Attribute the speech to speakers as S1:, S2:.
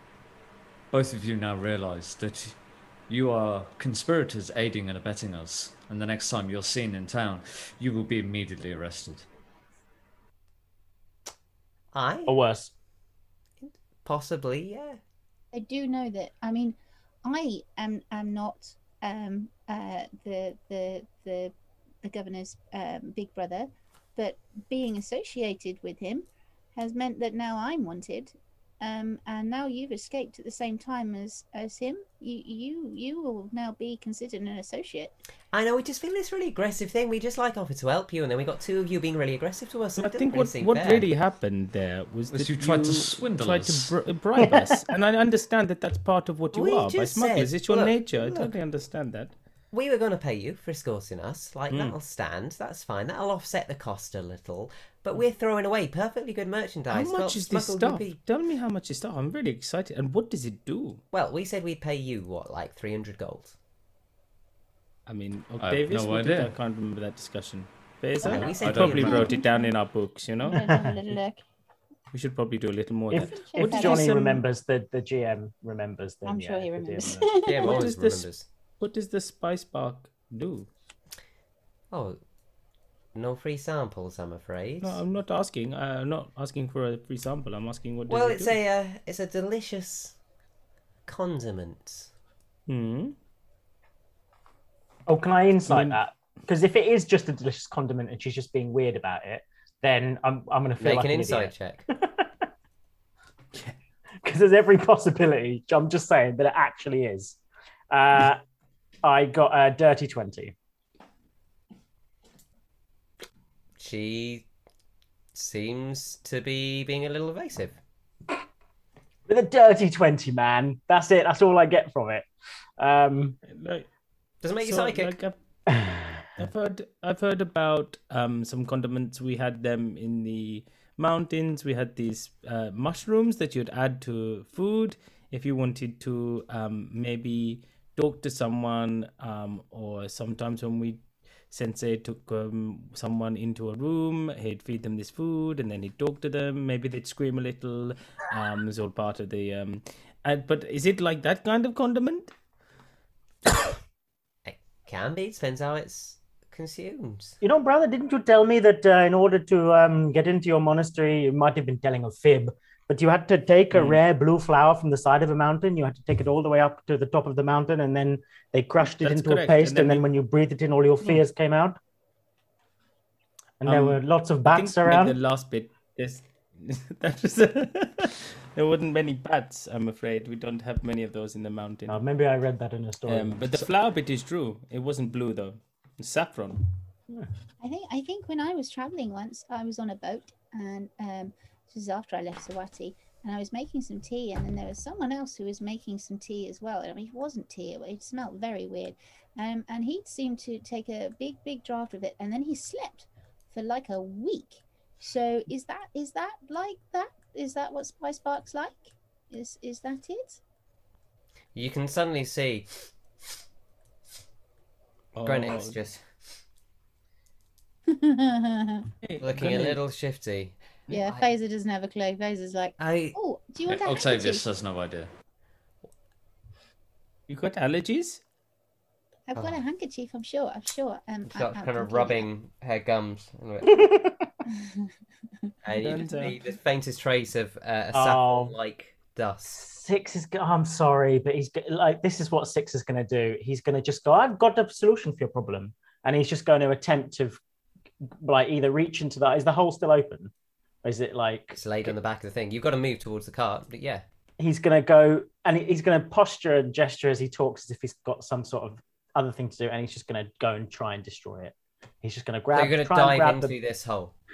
S1: Both of you now realise that you are conspirators aiding and abetting us, and the next time you're seen in town, you will be immediately arrested.
S2: Aye,
S3: Or worse.
S2: possibly, yeah.
S4: I do know that. I mean, I am am not um, uh, the the the the governor's um, big brother, but being associated with him has meant that now I'm wanted, um, and now you've escaped at the same time as as him. You you you will now be considered an associate.
S2: I know, we just feel this really aggressive thing. We just like offered to help you, and then we got two of you being really aggressive to us.
S5: I think
S2: really
S5: what,
S2: seem
S5: what really happened there was
S1: Was
S5: that
S1: you tried to swindle
S5: tried
S1: us.
S5: to br- bribe us, and I understand that that's part of what you
S2: We
S5: are by
S2: just
S5: smugglers.
S2: said,
S5: it's your
S2: look,
S5: nature. I totally understand that.
S2: We were going to pay you for escorting us. Like,
S5: Hmm.
S2: that'll stand. That's fine. That'll offset the cost a little. But we're throwing away perfectly good merchandise.
S5: How much
S2: Well,
S5: is this stuff?
S2: would be-
S5: Tell me how much is stuff. I'm really excited. And what does it do?
S2: Well, we said we'd pay you, what, like 300 gold?
S5: I mean,
S1: I have no
S5: did-
S1: idea.
S5: I can't remember that discussion. Phaser,
S2: Okay, we
S5: I probably
S2: 300.
S5: wrote it down in our books. You know,
S4: I'm gonna have a little look.
S5: we should probably do a little more. of
S3: If.
S4: What
S3: if
S4: did
S3: Johnny
S5: say?
S3: remembers, the, the GM remembers, then
S4: I'm
S3: yeah,
S4: sure he
S3: the DM
S4: remembers.
S3: knows.
S2: Yeah, always
S5: is this?
S2: Remembers.
S5: What does the spice bark do?
S2: Oh, no free samples, I'm afraid.
S5: No, I'm not asking. uh, I'm not asking for a free sample. I'm asking what. Does
S2: well,
S5: it
S2: it's
S5: do?
S2: a uh, it's a delicious condiment.
S5: Hmm.
S3: Oh, can I insight
S5: mean-
S3: that? Because if it is just a delicious condiment and she's just being weird about it, then I'm I'm gonna feel
S2: Make
S3: like
S2: an
S3: an
S2: insight
S3: idiot.
S2: check.
S3: because there's every possibility. I'm just saying that it actually is. Uh, I got a dirty twenty.
S2: She seems to be being a little evasive.
S3: With a dirty twenty, man. That's it. That's all I get from it. Um,
S5: Like,
S2: Doesn't make you
S5: so,
S2: psychic.
S5: like, I've, I've heard. I've heard about um some condiments. We had them in the mountains. We had these uh, mushrooms that you'd add to food if you wanted to um maybe talk to someone um or sometimes when we sensei took um, someone into a room he'd feed them this food and then he'd talk to them maybe they'd scream a little um it's all part of the um and, but is it like that kind of condiment
S2: It can be. Depends how it's consumed.
S3: You know, brother, didn't you tell me that uh, in order to um, get into your monastery, you might have been telling a fib, but you had to take a
S5: Mm.
S3: rare blue flower from the side of a mountain. You had to take it all the way up to the top of the mountain, and then they crushed it
S5: That's
S3: into a paste.
S5: and
S3: And
S5: then
S3: then,
S5: we-
S3: when you breathed it in, all your fears came out. And there
S5: Um,
S3: were lots of
S5: I think
S3: bats around.
S5: The last bit is that was there wasn't many bats. I'm afraid we don't have many of those in the mountain.
S3: Oh, maybe I read that in a story.
S5: um, but the flower bit is true. It wasn't blue though. It's saffron.
S4: I think I think when I was traveling once, I was on a boat, and um, this was after I left Sawati, and I was making some tea, and then there was someone else who was making some tea as well. I mean, it wasn't tea; it, it smelled very weird, um, and he seemed to take a big, big draught of it, and then he slept for like a week. So is that is that like that? Is that what Spice Sparks like? Is is that it?
S2: You can suddenly see Greenwich
S5: Oh,
S2: just
S4: yeah,
S5: hey,
S2: looking a little shifty. I-
S4: Phaser doesn't have a clue. Phaser's like,
S2: I
S4: oh, do you want that?
S1: Octavius has no idea.
S5: You got allergies?
S4: I've got a handkerchief. I'm sure. I'm sure. Um, I-
S2: starts
S4: I'm
S2: kind of
S4: completely-
S2: rubbing her gums. and you just
S5: Don't,
S2: see the faintest trace of uh, a
S3: Oh.
S2: saffron-like dust.
S3: Six is. go- I'm sorry, but he's like this is what Six is going to do. He's going to just go. I've got a solution for your problem, and he's just going to attempt to, like, either reach into that. Is the hole still open? Is it like
S2: It's laid on the back of the thing. You've got to move towards the cart, but yeah.
S3: he's going to go and he's going to posture and gesture as he talks as if he's got some sort of other thing to do, and he's just going to go and try and destroy it. He's just going to grab.
S2: so you're going to
S3: try and
S2: dive into
S3: the-
S2: this hole.